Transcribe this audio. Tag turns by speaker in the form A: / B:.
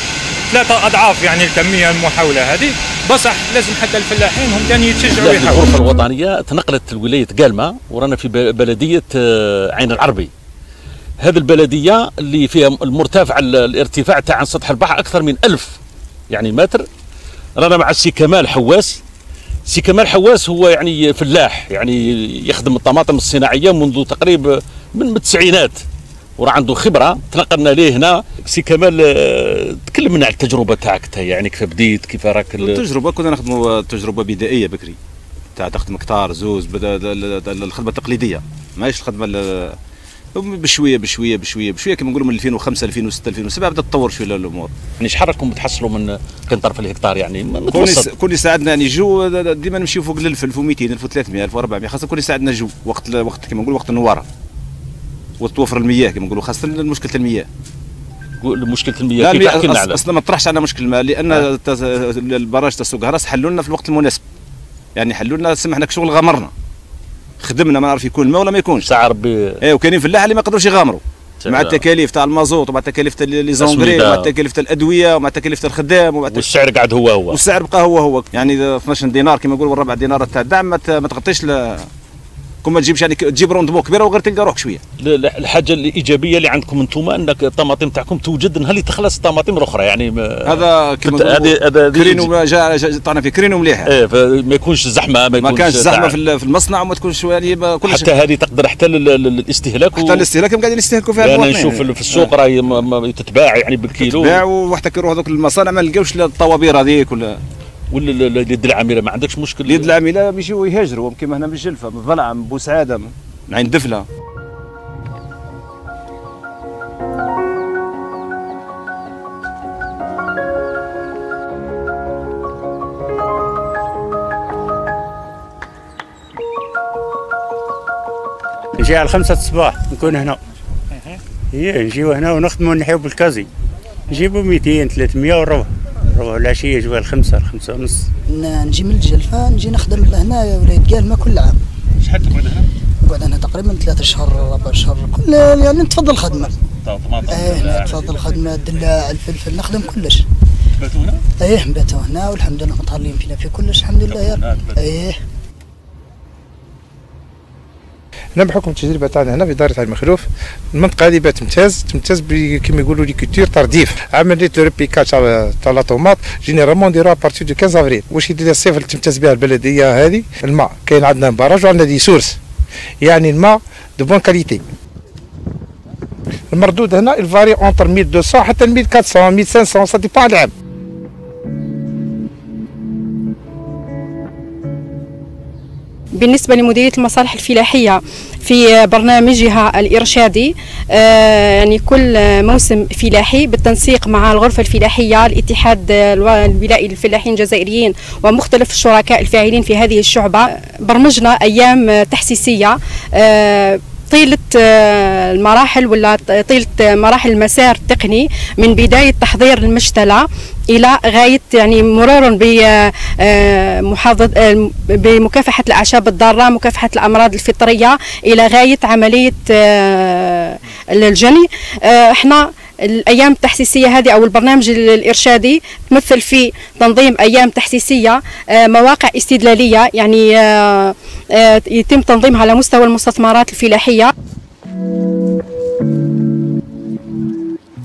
A: ثلاثة أضعاف يعني الكمية المحاولة هذه. بصح لازم حتى الفلاحين هم ثاني يتشجعوا يحاولوا.
B: الغرفة الوطنية تنقلت لولايه قالمه ورانا في بلدية آه، عين العربي. هذه البلدية اللي فيها المرتفع الارتفاع تاع عن سطح البحر أكثر من ألف يعني متر. رانا مع السي كمال حواس. سي كمال حواس هو يعني فلاح يعني يخدم الطماطم الصناعية منذ تقريبا من التسعينات وراه عنده خبرة. تنقلنا ليه هنا. سي كمال آه، تكلم لنا على التجربة تاعك يعني كيف بديت كيف راك
C: التجربة كنا نخدموا تجربة بدائية بكري. تاع تخدم كتار زوز الخدمة التقليدية. ماهيش الخدمة بشوية بشوية بشوية بشوية. كما نقولوا من 2005 2006 2007 بدأت تطور شوية الأمور.
B: يعني شحال راكم تحصلوا من قنطر في الهكتار يعني؟
C: متوسط. كل يساعدنا يعني جو ديما نمشيو فوق ال 1000 1200 1300 1400 خاصة كل يساعدنا جو وقت وقت كما نقول وقت النوارة. وتوفر المياه كما نقولوا خاصة مشكله المياه.
B: مشكلة المياه كيف
C: تحكي لنا أصلا ما طرحش علينا مشكل الماء لأن آه. البراج تاع سوق هراس حلوا لنا في الوقت المناسب. يعني حلوا لنا سمحنا شغل غمرنا. خدمنا ما نعرف يكون الماء ولا ما يكونش.
B: ساعة ربي
C: إيه وكاينين فلاحه اللي ما يقدروش يغامروا. مع التكاليف تاع المازوت ومع التكاليف تاع لي زونغري ومع التكاليف تاع الأدوية ومع التكاليف تاع الخدام
B: ومع والسعر قاعد هو هو.
C: والسعر بقى هو هو. يعني 12 دينار كما نقولوا ربع دينار تاع الدعم ما تغطيش كون ما تجيبش يعني تجيب روندمون كبيرة وغير تلقى روحك شوية.
B: الحاجة الإيجابية اللي عندكم أنتم انك الطماطم تاعكم توجد نهار اللي تخلص الطماطم الأخرى؟ يعني
C: هذا كما هذا كرينو جا طعنا في كرينو مليح.
B: إيه ما يكونش زحمة
C: ما, ما كانش زحمة في المصنع وما تكونش يعني
B: كل حتى هذه تقدر حتى الاستهلاك
C: حتى الاستهلاك قاعدين يستهلكوا فيها
B: يعني نشوف في السوق راهي تتباع يعني بالكيلو
C: تتباع وحتى كيروح هذوك المصانع ما نلقاوش الطوابير هذيك ولا
B: ولا اليد العامله ما عندكش مشكل؟
C: اليد العامله بيجيو يهاجروا كيما هنا من الجلفة من ظلعم بوسعاده من عين دفلة.
D: نجي على خمسة الصباح نكون هنا. هي نجيو هنا ونخدموا نحيو بالكازي. نجيبوا 200 300 ونروح. نروح العشية جوا الخمسة الخمسة ونص.
E: نجي من الجلفة نجي نخدم هنا يا ولاد قال كل عام.
B: شحال تقعد هنا؟
E: نقعد هنا تقريبا ثلاثة شهور أربع شهور كل يعني نتفضل الخدمة. إيه نتفضل الخدمة الدلاع الفلفل نخدم كلش.
B: تباتوا هنا؟
E: إيه نباتوا هنا والحمد لله متهلين فينا في كلش الحمد لله يا إيه.
F: أنا بحكم التجربة تاعنا هنا في دار تاع المخلوف المنطقة هذه تمتاز تمتاز كما يقولوا لي كولتور ترديف عملية ريبيكاج تاع لا طوماط جينيرالمون نديروها بارتي دو 15 افريل واش يدير الصيف اللي تمتاز بها البلدية هذه؟ الماء. كاين عندنا باراج وعندنا دي سورس يعني الماء دو بون كاليتي المردود هنا الفاري اونتر 1200 حتى 1400 1500 سا على العام
G: بالنسبة لمديرية المصالح الفلاحية في برنامجها الإرشادي آه، يعني كل موسم فلاحي بالتنسيق مع الغرفة الفلاحية الاتحاد الولائي للفلاحين الجزائريين ومختلف الشركاء الفاعلين في هذه الشعبة برمجنا أيام تحسيسية آه، طيلة آه، المراحل ولا طيلة مراحل المسار التقني من بداية تحضير المشتلة إلى غاية يعني مرورا بمحافظه آه، آه، بمكافحة الأعشاب الضارة مكافحة الأمراض الفطرية إلى غاية عملية الجني إحنا الأيام التحسيسية هذه أو البرنامج الإرشادي تمثل في تنظيم أيام تحسيسية مواقع استدلالية يعني يتم تنظيمها على مستوى المستثمرات الفلاحية.